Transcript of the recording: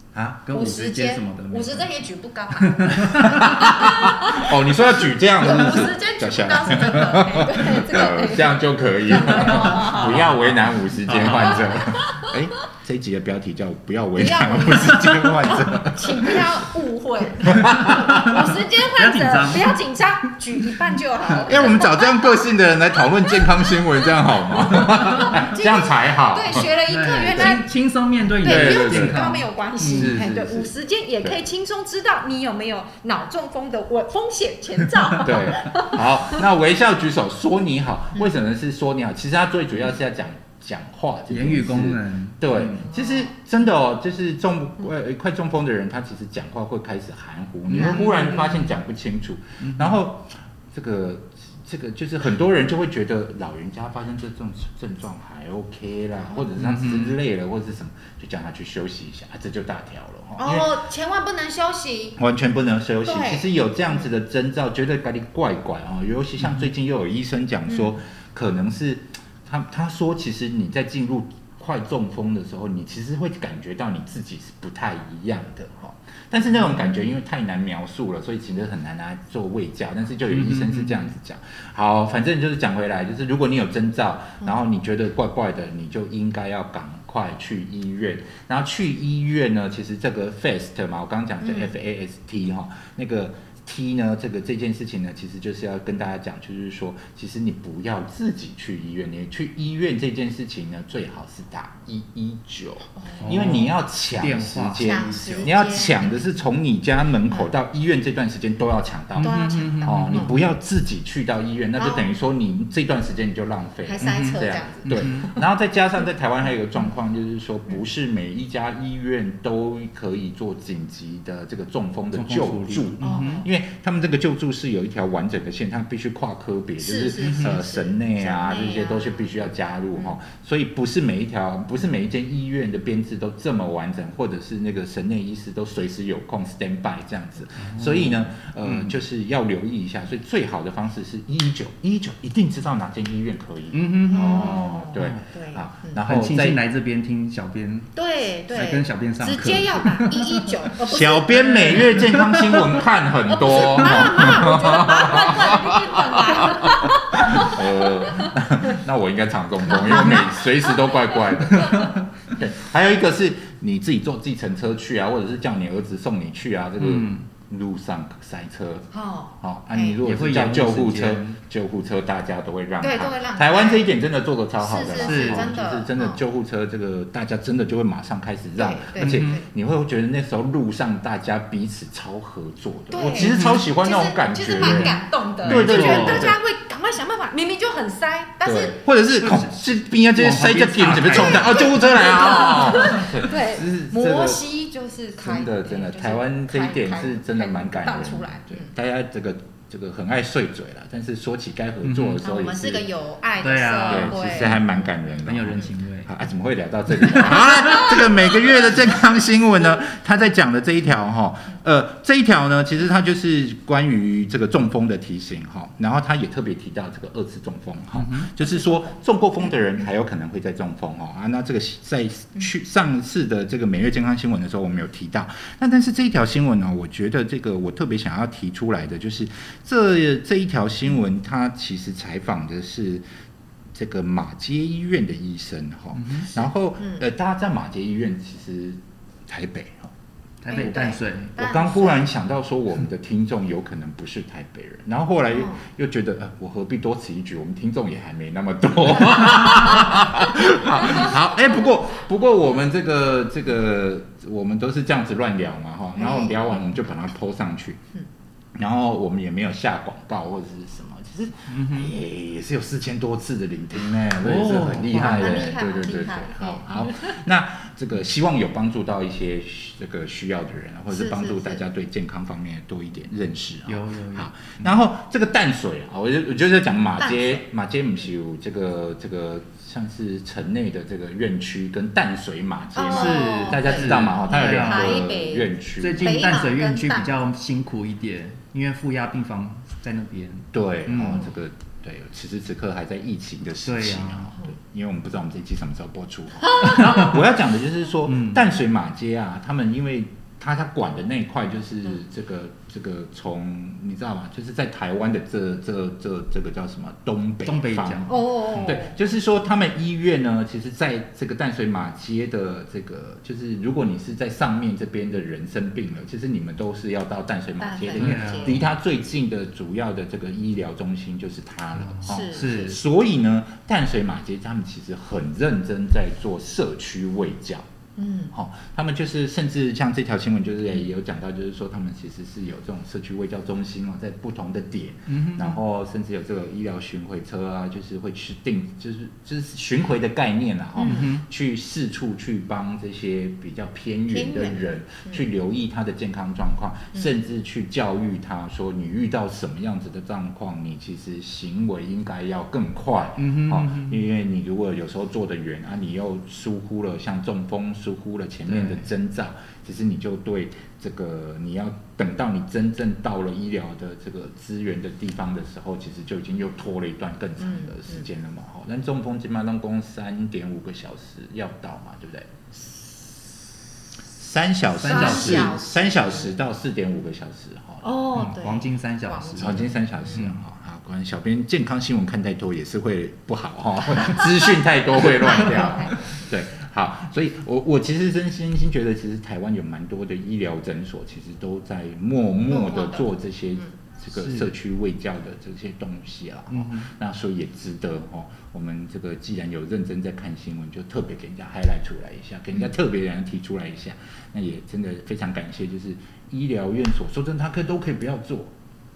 啊。跟五十十肩肩什么的没有五关十系，肩也举不高啊， 哦，你说要举这样是 五不十是肩？举掉下不来高。是真的，哎哦对，这个这样就可以了，不要为难五十肩患者。哦 哎，这一集的标题叫“不要为难五十肩患者请不要误 会，五十肩患不要紧张者不要紧张，举一半就”。 好。哎，我们找这样个性的人来讨论健康新闻，这样好吗？这样才好。对，学了一课，原来轻轻松面对你对，对没有对举对健高康没，有关是系，哎是对，是五十肩也可以轻松知道你有没有脑中风的我风险前兆。对，好，那微笑举手说你好，为什么是说你好？其实它最主要是要讲讲话，言语功。能对，嗯其实真的哦，就是中呃快中风的人，他其实讲嗯话会开始含糊，你会忽然发现讲不清楚，然后这个这个就是很多人就会觉得老人家发生这种症状还 OK 啦，嗯或者是他之累了，或者是什么，就叫他去休息一下，啊、这就大条了哈。因为哦，千万不能休息。完全不能休息。对其实有这样子的征兆，觉得该你怪怪哦。尤其嗯像最近又有医生讲说，可能是他他说，其实你在进入快中风的时候，你其实会感觉到你自己是不太一样的哈、哦。但是那种感觉因为太难描述了，所以其实很难拿来做胃教。但是就有医生是这样子讲。好，反正就是讲回来，就是如果你有征兆，然后你觉得怪怪的，你就应该要赶快去医院。然后去医院呢，其实这个 FAST 嘛，我刚刚讲的嗯 F A S T 哈、那个 T 呢，这个这件事情呢，其实就是要跟大家讲，就是说，其实你不要自己去医院，你去医院这件事情呢，最好是打一一九，因为你要抢哦电时话间抢时，你要间抢的是从你家门口到医院这段时间都要抢到都。要抢到哦，你嗯不要自己去到医院，那就哦等于说你这段时间你就浪费了。嗯还塞车这样子，对，嗯然后再加上在台湾还有一个状况，就是说不是每一家医院都可以做紧急的这个中风的救中风处助理，哦，因为他们这个救助是有一条完整的线，他们必须跨科别，就是是是呃是神内啊神内啊这些都是必须要加入哈、所以不是每一条，不是每一间医院的编制都这么完整，或者是那个神内医师都随时有空 stand by 这样子，所以呢，呃，嗯就是要留意一下，所以最好的方式是一九一九一定知道哪间医院可以，嗯哼哼，哦哦，对对啊嗯，然后很庆幸再来这边听小编对来对，跟小编上直课，接要打一一 九，哦不是小编每月健康新闻看很 多，我觉得八怪怪的一定 等来，呃， 那我应该常中风，因为我每随时都怪怪的。 对，还有一个是你自己坐计程车去啊，或者是叫你儿子送你去啊，这个嗯路上塞车。哦，好、啊，哎你如果也会是叫延误救护时车间，救护车大家都会让对开都会让台湾开这一点真的做的超好的是啦，是是哦真的就是真的嗯救护车这个大家真的就会马上开始让对，对而且对你会觉得那时候路上大家彼此超合作的，对我其实超喜欢那种其实感觉其的，实蛮感动的，对对就觉对得大家会赶快想办法，明明就很塞，但对是嗯或者是恐是边要这些塞在边准备 冲他，哦，救护车来啊！哦对是这个摩西就是开，真的真的，就是台湾这一点开是真的蛮感人开的到出来，对嗯，大家这个这个很爱碎嘴啦，但是说起该合作的时啊候我也们是是，个对，有爱的对社啊会，其实还蛮感人的，很有人情味。啊，怎么会聊到这里？ 好了，啊这个每个月的健康新闻呢，他在讲的这一条哈，呃，这一条呢，其实它就是关于这个中风的提醒哈，然后他也特别提到这个二次中风哈，就是说中过风的人还有可能会再中风哦啊，那这个在去上次的这个每月健康新闻的时候，我们有提到，那但是这一条新闻呢，我觉得这个我特别想要提出来的就是这这一条新闻，它其实采访的是。这个马街医院的医生哈，然后、嗯呃，大家在马街医院其实台北哈，台北淡水，我淡刚水忽然想到说我们的听众有可能不是台北人，然后后来又,、哦又觉得呃，我何必多此一举？我们听众也还没那么 多。好，好，哎、不过不过我们这个这个我们都是这样子乱聊嘛哈，然后嗯聊完我们就把它抛上去。然后我们也没有下广告或者是什么，其实、嗯也也是有四千多次的聆听呢，这也是很厉害的，哦哇蛮对对厉害蛮厉对对害，好好。嗯那这个希望有帮助到一些这个需要的人，啊或者是是帮助是大家对健康方面多一点认识啊。有有有好，然后这个淡水啊，我就我就是讲马淡街水马街姆是有这个这个像是城内的这个院区跟淡水马街嘛，哦是大家知道嘛？哦，它有对两啊台个北院区，最近淡水院区比较辛苦一点，因为负压病房在那边。对，嗯哦，这个对，此时此刻还在疫情的时期对啊哦对，因为我们不知道我们这一期什么时候播出。然 后我要讲的就是说，嗯淡水马街啊，他们因为他他管的那一块就是这个、这个从你知道吗？就是在台湾的这这这这个叫什么东北东北方角哦哦，哦对，，就是说他们医院呢，其实在这个淡水马街的这个，就是如果你是在上面这边的人生病了，其实你们都是要到淡水马街的，淡水因为马街离它最近的主要的这个医疗中心就是它了。哦是是所以呢，淡水马街他们其实很认真在做社区卫教。嗯，好、他们就是甚至像这条新闻，就是也有讲到，就是说他们其实是有这种社区卫教中心哦，在不同的点，嗯哼然后甚至有这个医疗巡回车啊，就是会去定，就是就是巡回的概念啊啦、哈、嗯哼去四处去帮这些比较偏远的偏人嗯去留意他的健康状况，甚至去教育他说，你遇到什么样子的状况，你其实行为应该要更快，嗯哼哦嗯哼因为你如果有时候坐得远啊，你又疏忽了，像中风疏忽了前面的对征兆，其实你就对这个你要等到你真正到了医疗的这个资源的地方的时候，其实就已经又拖了一段更长的时间了嘛。哈、那中风起码当工三点五个小时要到嘛，对不对？三小时，三小时三小时到四点五个小时哈。哦嗯，对，黄金三小时黄金三小时啊、啊！果然小编健康新闻看太多也是会不好哈、 资讯太多会乱掉。对，好，所以我我其实真心心觉得，其实台湾有蛮多的医疗诊所，其实都在默默默默的地做这些、嗯这个是社区卫教的这些东西啊、嗯哦哼那所以也值得哦。我们这个既然有认真在看新闻，就特别给人家 highlight 出来一下，给人家特别人家提出来一下。那也真的非常感谢，就是医疗院所，说真的，他可都可以不要做。